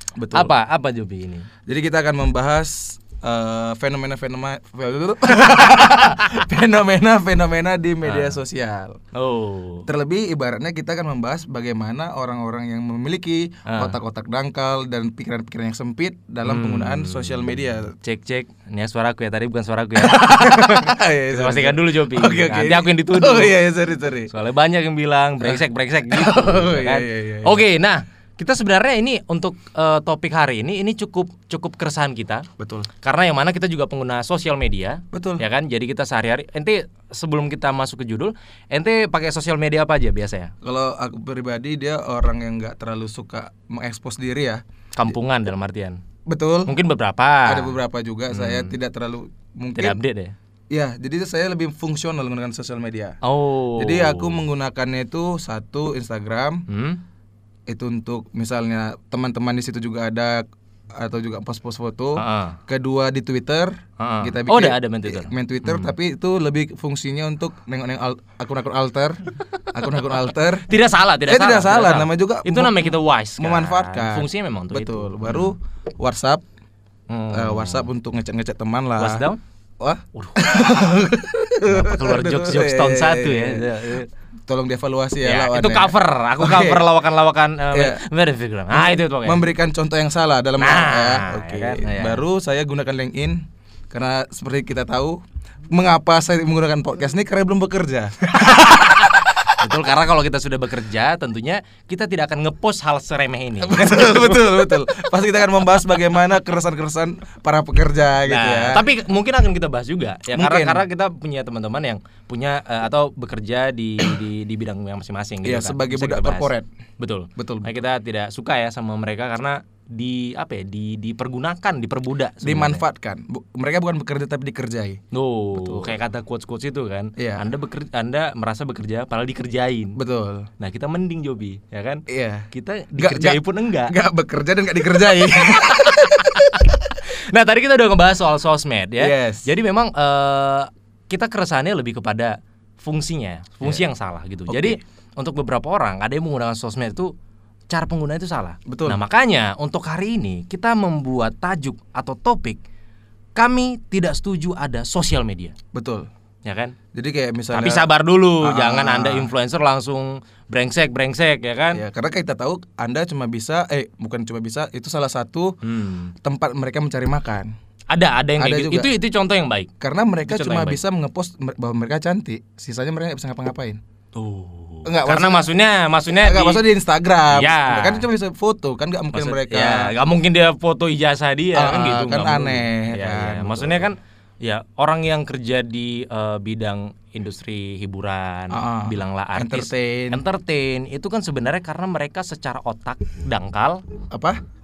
Betul. Apa apa Jobi ini? Jadi kita akan membahas eh, fenomena-fenomena fenomena-fenomena di media Ah. sosial. Oh. Terlebih ibaratnya kita akan membahas bagaimana orang-orang yang memiliki Ah. otak-otak dangkal dan pikiran-pikiran yang sempit dalam Hmm. penggunaan sosial media. Cek cek, ini suaraku ya tadi bukan suaraku ya. Iya, Kita sorry. pastikan dulu Jopi. Oke, oke. Nanti aku yang dituduh. Oh iya, iya, sorry, sorry. Soalnya banyak yang bilang brengsek brengsek gitu. ya iya, kan? iya, iya. Oke, nah kita sebenarnya ini untuk eh, topik hari ini ini cukup cukup keresahan kita Betul. karena yang mana kita juga pengguna sosial media. Betul. Ya kan? Jadi kita sehari-hari ente sebelum kita masuk ke judul, ente pakai sosial media apa aja biasanya? Kalau aku pribadi dia orang yang nggak terlalu suka mengekspos diri ya. Kampungan dalam artian. Betul. Mungkin beberapa. Ada beberapa juga saya tidak terlalu mungkin. Ah. Hmm. Tidak update deh. Ya, jadi saya lebih fungsional menggunakan sosial media. Oh. Jadi aku menggunakannya itu satu Instagram Hmm? itu untuk misalnya teman-teman di situ juga ada atau juga post-post foto. Heeh. Kedua di Twitter. Heeh. Kita bikin Ah. Oh, ada- ada main Twitter. Hmm. main Twitter, tapi itu lebih fungsinya untuk nengok-nengok al- akun-akun alter, akun-akun alter. Tidak salah, Eh, tidak salah. tidak salah, namanya juga Itu mem- namanya kita wise kan. memanfaatkan. Fungsinya memang untuk itu. Betul. Baru WhatsApp, Hmm. eh, WhatsApp untuk ngecek-ngecek teman lah. What's down? Wah, Kenapa keluar Iya, jokes-jokes tahun satu ya? tolong dievaluasi ya, Ya, lawan itu ya. cover, aku Oke. cover lawakan-lawakan uh, Iya. Instagram. Ah itu pokoknya. Memberikan contoh yang salah dalam Nah, ya. Oke. ya kan? Nah, ya. Baru saya gunakan LinkedIn karena seperti kita tahu mengapa saya menggunakan podcast ini karena belum bekerja. Betul karena kalau kita sudah bekerja tentunya kita tidak akan ngepost hal seremeh ini. betul, betul, betul. Pasti kita akan membahas bagaimana keresan-keresan para pekerja gitu ya. Nah, tapi mungkin akan kita bahas juga ya Mungkin. karena karena kita punya teman-teman yang punya eh, atau bekerja di di di bidang yang masing-masing gitu Iya, kan. sebagai Bisa budak kita bahas. corporate. Betul. Betul. Nah, kita tidak suka ya sama mereka karena di apa ya? di dipergunakan, diperbudak sebenarnya. dimanfaatkan. Bu- mereka bukan bekerja tapi dikerjai. No, kayak kata quotes-quotes itu kan. Iya. Anda beker, Anda merasa bekerja padahal dikerjain. Betul. Nah, kita mending Jobi, ya kan? Iya. Nggak- Kita dikerjai nggak- pun enggak. Nggak bekerja dan nggak dikerjai. Nah, tadi kita udah ngebahas soal sosmed ya. Yes. Jadi memang eh, kita keresahannya lebih kepada fungsinya, fungsi yang salah gitu. Iya. Oke. Jadi untuk beberapa orang ada yang menggunakan sosmed itu cara pengguna itu salah. Betul. Nah, makanya untuk hari ini kita membuat tajuk atau topik kami tidak setuju ada sosial media, Betul. ya kan? Jadi kayak misalnya Tapi sabar dulu, Ah. jangan Anda influencer langsung brengsek brengsek ya kan? Ya, karena kita tahu Anda cuma bisa eh bukan cuma bisa itu salah satu Hmm. tempat mereka mencari makan. Ada, ada yang kayak Ada gitu. juga. Itu itu contoh yang baik. Karena mereka Itu contoh cuma yang baik. bisa mengepost mer- bahwa mereka cantik, sisanya mereka nggak bisa ngapa-ngapain. Tuh. Enggak, Karena maksudnya maksudnya Enggak, maksudnya di Instagram. Eh, Ya. Kan cuma bisa foto, kan nggak mungkin maksud- mereka. ya nggak mungkin dia foto ijazah dia Ah, kan ah, gitu kan nggak mungkin. aneh, Ya, kan, ya. betul. maksudnya kan ya orang yang kerja di eh, bidang industri hiburan Ah, ah. bilanglah artis Entertain. entertain itu kan sebenarnya karena mereka secara otak dangkal Apa?